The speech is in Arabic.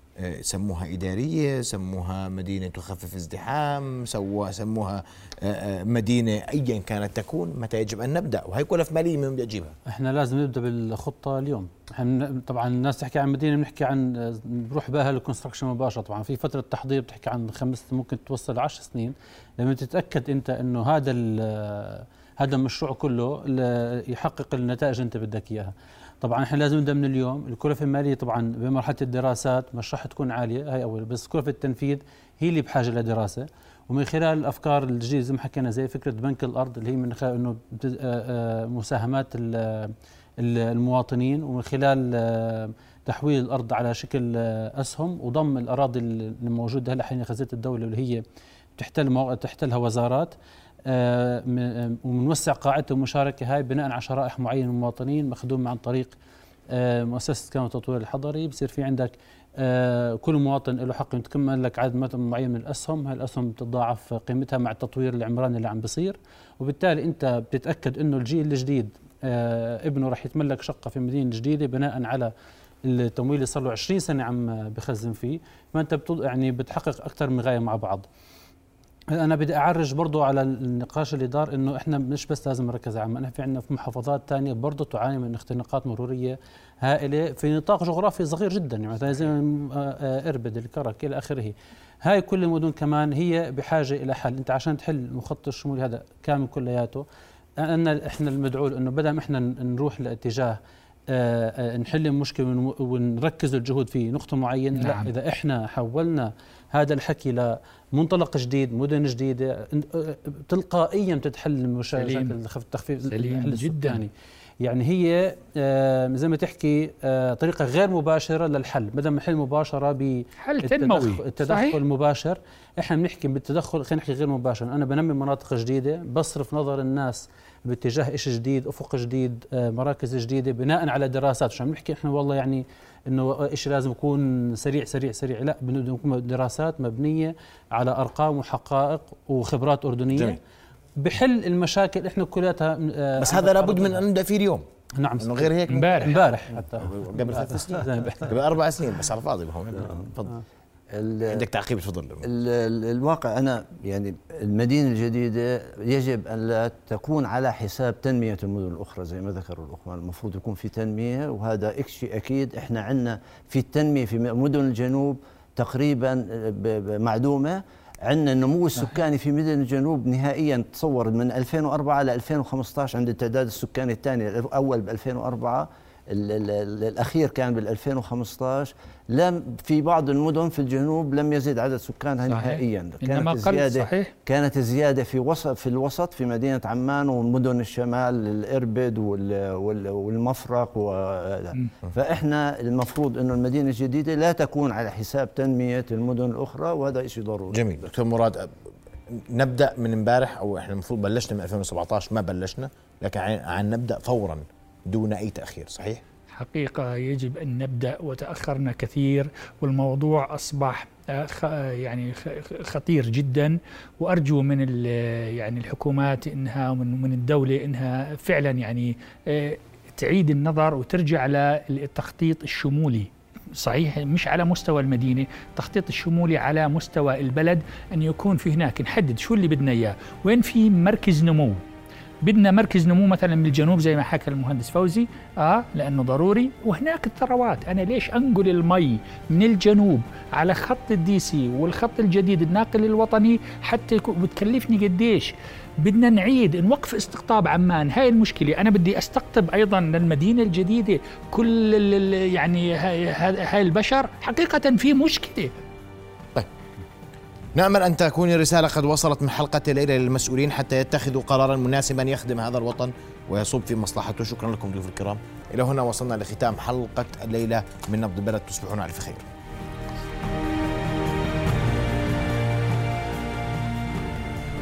سموها إدارية سموها مدينة تخفف ازدحام سووا سموها آه، آه، مدينة أيا كانت تكون متى يجب أن نبدأ؟ وهي كلف مالية من بدي أجيبها إحنا لازم نبدأ بالخطة اليوم. إحنا طبعا الناس تحكي عن مدينة بنحكي عن بروح بها للكونستراكشن مباشرة. طبعا في فترة تحضير بتحكي عن خمس ممكن توصل 10 سنين. لما تتأكد أنت أنه هذا هذا المشروع كله يحقق النتائج أنت بدك إياها. طبعا إحنا لازم نبدأ من اليوم. الكلفة المالية طبعا بمرحلة الدراسات مش راح تكون عالية هاي أول. بس كلفة التنفيذ هي اللي بحاجة لدراسة. ومن خلال الأفكار الجديده زي ما حكينا زي فكرة بنك الأرض اللي هي من خلال إنه مساهمات المواطنين ومن خلال تحويل الأرض على شكل أسهم وضم الأراضي الموجودة هلأ حين خزينه الدولة اللي هي تحتل تحتلها وزارات. ومنوسع قاعدة المشاركه هاي بناء على شرائح معينة من المواطنين مخدوم عن طريق آه، مؤسسة كان التطوير الحضري. بصير في عندك آه، كل مواطن له حق يتكمل لك عدد معين من الأسهم، هاي الأسهم بتتضاعف قيمتها مع التطوير العمراني اللي عم بيصير، وبالتالي أنت بتتأكد إنه الجيل الجديد ابنه راح يتملك شقة في مدينة جديدة بناء على التمويل اللي صار له 20 سنة عم بخزن فيه، فانت يعني بتحقق أكثر من غاية مع بعض. أنا بدي أعرج برضو على النقاش اللي دار إنه إحنا مش بس لازم نركز على عمان في عندنا في محافظات ثانية برضو تعاني من اختناقات مرورية هائلة في نطاق جغرافي صغير جدا يعني مثلا زي آه، إربد الكرك إلى آخره. هاي كل المدن كمان هي بحاجة إلى حل. أنت عشان تحل المخطط الشمولي هذا كامل كلياته. ان إحنا المدعو إنه بدل ما إحنا نروح لاتجاه آه، آه، نحل المشكلة ونركز الجهود في نقطة معينة نعم. لا إذا إحنا حولنا هذا الحكي لمنطلق جديد مدن جديدة تلقائيا تتحل مشاكل التخفيف سليم جدا. يعني هي آه، زي ما تحكي آه، طريقة غير مباشرة للحل. بدل ما نحل مباشرة حل تنموي. التدخل. المباشر إحنا بنحكي بالتدخل خلينا نحكي غير مباشر. أنا بنمي مناطق جديدة بصرف نظر الناس باتجاه شيء جديد أفق جديد آه، مراكز جديدة بناء على دراسات. شو عم نحكي إحنا والله يعني إنه شيء لازم يكون سريع سريع سريع. لا بدنا نكون دراسات مبنية على أرقام وحقائق وخبرات أردنية. جميل. بحل المشاكل إحنا كلياتها آه، بس هذا لابد من ان نبدا فيه اليوم. نعم. إنه غير هيك؟ امبارح. امبارح. حتى قبل ثلاث سنين. قبل أربع سنين بس على الفاضي تفضل. عندك تعقيب تفضل. الواقع أنا يعني المدينة الجديدة يجب أن لا تكون على حساب تنمية المدن الأخرى زي ما ذكروا الأخوان. المفروض يكون في تنمية وهذا شيء أكيد. إحنا عندنا في التنمية في مدن الجنوب تقريبا معدومة. عندنا النمو السكاني في مدن الجنوب نهائيا تصور من 2004 ل 2015 عند التعداد السكاني الثاني الأول ب 2004 الأخير كان بال 2015 لم في بعض المدن في الجنوب لم يزيد عدد سكانها نهائيا. كانت الزياده صحيح. كانت الزياده في وسط في الوسط في مدينة عمان ومدن الشمال الإربد والمفرق فإحنا المفروض إنه المدينة الجديدة لا تكون على حساب تنمية المدن الأخرى وهذا شيء ضروري. جميل. دكتور مراد نبدأ من امبارح أو إحنا المفروض بلشنا من 2017 ما بلشنا لكن عن نبدأ فورا. دون أي تأخير صحيح؟ حقيقة يجب أن نبدأ وتأخرنا كثير والموضوع أصبح آه، يعني خطير جدا. وأرجو من يعني الحكومات إنها ومن من الدولة إنها فعلا يعني آه، تعيد النظر وترجع للتخطيط الشمولي. صحيح مش على مستوى المدينة التخطيط الشمولي على مستوى البلد أن يكون في هناك. نحدد شو اللي بدنا إياه. وين في مركز نمو؟ بدنا مركز نمو مثلا من الجنوب زي ما حكى المهندس فوزي. آه لأنه ضروري. وهناك الثروات. أنا ليش أنقل المي من الجنوب على خط الدي سي والخط الجديد الناقل الوطني حتى بتكلفني قديش؟ بدنا نعيد نوقف استقطاب عمان. هاي المشكلة. أنا بدي أستقطب أيضا للمدينة الجديدة. كل يعني هاي البشر. حقيقة في مشكلة. نأمل أن تكون الرسالة قد وصلت من حلقة الليلة للمسؤولين حتى يتخذوا قرارا مناسبا يخدم هذا الوطن ويصب في مصلحته. شكرا لكم ضيوف الكرام. إلى هنا وصلنا لختام حلقة الليلة من نبض البلد. تصبحون على خير.